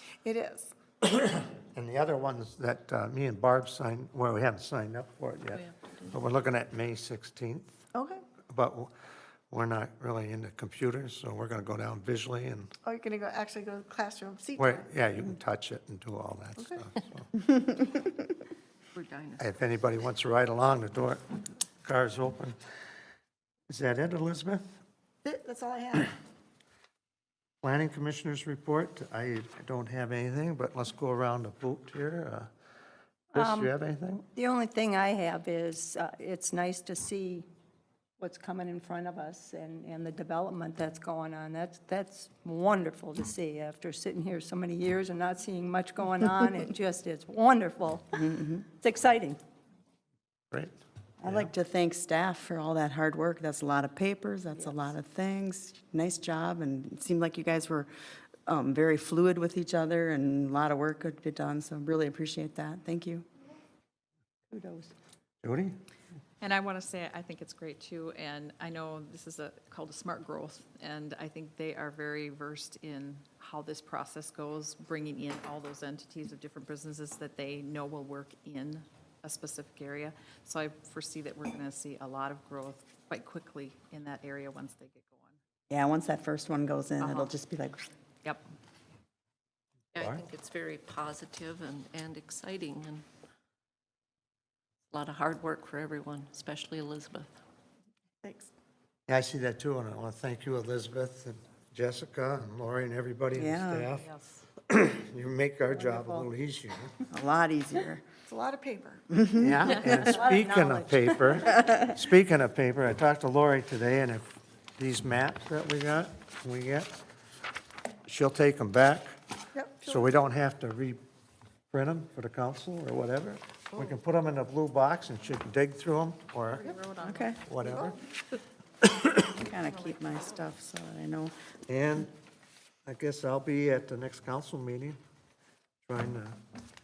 It is. And the other ones that uh, me and Barb signed, well, we haven't signed up for it Oh, yet, but we're looking at May 16th. Okay. But w- we're not really into computers, so we're going to go down visually and, Oh, you're gonna go, actually go to classroom seat wait, time. yeah, you can touch it and do all that stuff. so. We're dinosaurs. If anybody wants to ride along, the door, car's open. Is that it, Elizabeth? Th- That's all I have. Planning Commissioners report, I don't have anything, but let's go around the boot here. Uh, Chris, do you have anything? The only thing I have is, uh, it's nice to see what's coming in front of us and, and the development that's going on. That's, that's wonderful to see after sitting here so many years and not seeing much going on. It just is wonderful. It's exciting. Great. I'd like to thank staff for all that hard work. That's a lot of papers, that's a lot of things. Nice job, and it seemed like you guys were um, very fluid with each other, and a lot of work could be done, so really appreciate that. Thank you. Kudos. Judy? And I want to say, I think it's great too, and I know this is a, called a smart growth, and I think they are very versed in how this process goes, bringing in all those entities of different businesses that they know will work in a specific area. So I foresee that we're going to see a lot of growth quite quickly in that area once they get going. Yeah, once that first one goes in, it'll just be like, Yep. Yeah, I think it's very positive and, and exciting and a lot of hard work for everyone, especially Elizabeth. Thanks. Yeah, I see that too, and I want to thank you, Elizabeth and Jessica and Lori and everybody and Yeah. staff. You make our job a little easier. a lot easier. It's a lot of paper. Yeah, and speaking of paper, speaking of paper, I talked to Lori today, and if these maps that we got, we get, she'll take them back, Yep, so we don't have to reprint them for the council or whatever. We can put them in a blue box and she can dig through them or Okay, whatever. kind of keep my stuff so that I know. And I guess I'll be at the next council meeting, trying to